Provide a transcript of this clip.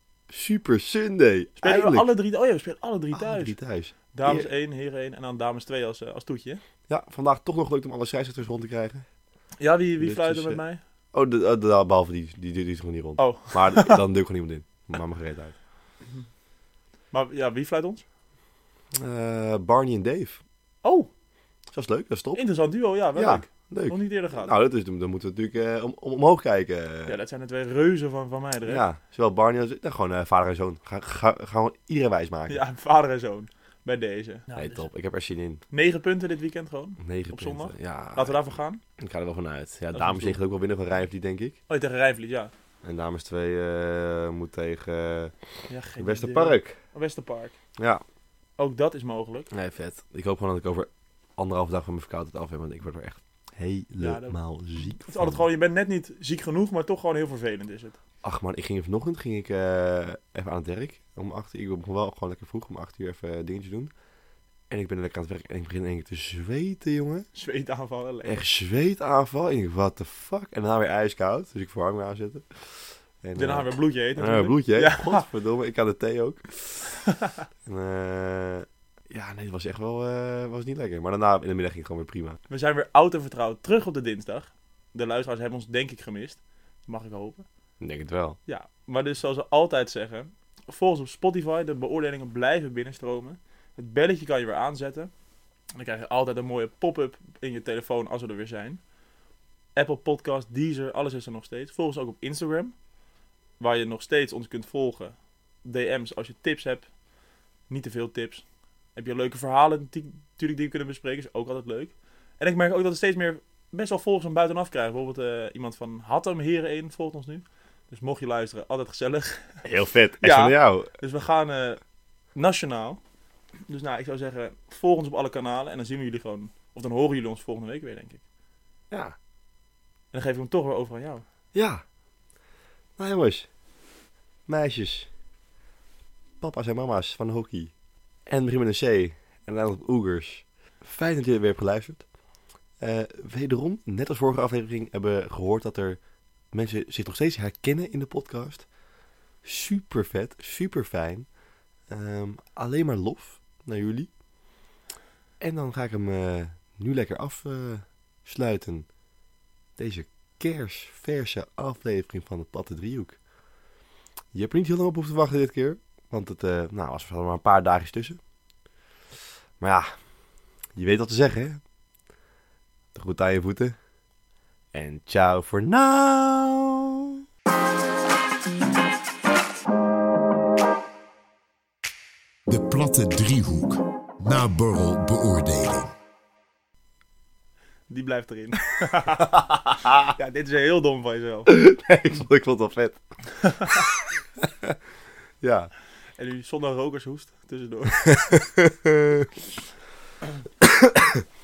Super Sunday, Spelen we eindelijk. alle drie, oh ja, we spelen alle drie Alle thuis. drie thuis. Dames Eer- 1, heren 1 en dan dames 2 als, eh, als toetje. Ja, vandaag toch nog leuk om alle scheidsrechters rond te krijgen. Ja, wie, wie Dit fluit er is, met eh, mij? Oh, de, de- de- behalve die, die, die, die is gewoon niet rond. Oh. Maar dan doe ik gewoon niemand in. Maar mijn gereed uit. Maar ja, wie fluit ons? Eh, Barney en Dave. Oh, Dat is leuk, dat is top. interessant duo. Ja, wel Ja, leuk. Leuk. Nog niet eerder gehad. Nou, dat is, dan moeten we natuurlijk eh, om, om- omhoog kijken. ja, dat zijn de twee reuzen van, van mij. ja, hè? zowel Barney als... nou, gewoon eh, vader en zoon. Ga, ga, gaan we gewoon iedereen wijs maken. Ja, vader en zoon. Bij deze. Ja, nee, dus top. Ik heb er zin in. Negen punten dit weekend gewoon. Negen Op punten. zondag? Ja, Laten we daarvoor gaan. ik ga er wel van uit. Ja, is dames goed. tegen ook wel winnen van Rijnvliet, denk ik. Oh, tegen Rijnvliet, ja. En dames 2 eh, moet tegen eh, ja geen idee. Westerpark. Westerpark. Ja. Ook dat is mogelijk. Nee, vet. Ik hoop gewoon dat ik over anderhalf dag van mijn verkoudheid af heb, want ik word er echt helemaal ziek Het is altijd gewoon, je bent net niet ziek genoeg, maar toch gewoon heel vervelend is het. Ach man, ik ging vanochtend ging ik, eh, even aan het werk. Om acht uur, ik begon wel gewoon lekker vroeg om acht uur even eh, dingetje doen. En ik ben lekker aan het werk en ik begin in één keer te zweten, jongen. Zweetaanvallen, lekker. Echt zweetaanval. En ik denk, what the fuck? En daarna weer ijskoud, dus ik verwarming aanzetten. En, Daarna eh, weer bloedje eten. daarna weer natuurlijk. bloedje, hè? Ja. Godverdomme, ik had de thee ook. en, eh, ja, nee, het was echt wel eh, was niet lekker. Maar daarna in de middag ging het gewoon weer prima. We zijn weer oud en vertrouwd terug op de dinsdag. De luisteraars hebben ons denk ik gemist. Mag ik hopen. Ik denk het wel. Ja, maar dus zoals we altijd zeggen, volgens op Spotify, de beoordelingen blijven binnenstromen. Het belletje kan je weer aanzetten. En dan krijg je altijd een mooie pop-up in je telefoon als we er weer zijn. Apple Podcast, Deezer, alles is er nog steeds. Volg ons ook op Instagram, waar je nog steeds ons kunt volgen. DM's als je tips hebt. Niet te veel tips. Heb je leuke verhalen die, natuurlijk die we kunnen bespreken, is ook altijd leuk. En ik merk ook dat we steeds meer best wel volgers van buitenaf krijgen. Bijvoorbeeld eh, iemand van Hattem Heren 1 volgt ons nu. Dus mocht je luisteren, altijd gezellig. Heel vet. Echt Ja. van jou. Dus we gaan eh, nationaal. Dus nou, ik zou zeggen, volg ons op alle kanalen. En dan zien we jullie gewoon, of dan horen jullie ons volgende week weer, denk ik. Ja. En dan geef ik hem toch weer over aan jou. Ja. Nou jongens, meisjes, papa's en mama's van hockey. En begin met een C. En dan op Oegers. Fijn dat jullie weer hebben geluisterd. Eh, wederom, net als vorige aflevering, hebben we gehoord dat er mensen zich nog steeds herkennen in de podcast. Super vet, super fijn. Ehm, alleen maar lof naar jullie. En dan ga ik hem eh, nu lekker afsluiten. Deze kersverse aflevering van de Platte Driehoek. Je hebt er niet heel lang op hoeven te wachten dit keer. Want het eh, nou, was er maar een paar dagjes tussen. Maar ja, je weet wat te zeggen, hè? De goed aan je voeten. En ciao voor now. De platte driehoek. Na borrel beoordeling. Die blijft erin. Ah. ja, dit is heel dom van jezelf. Nee, ik vond, ik vond het wel vet. ja. En nu zonder rokershoest tussendoor.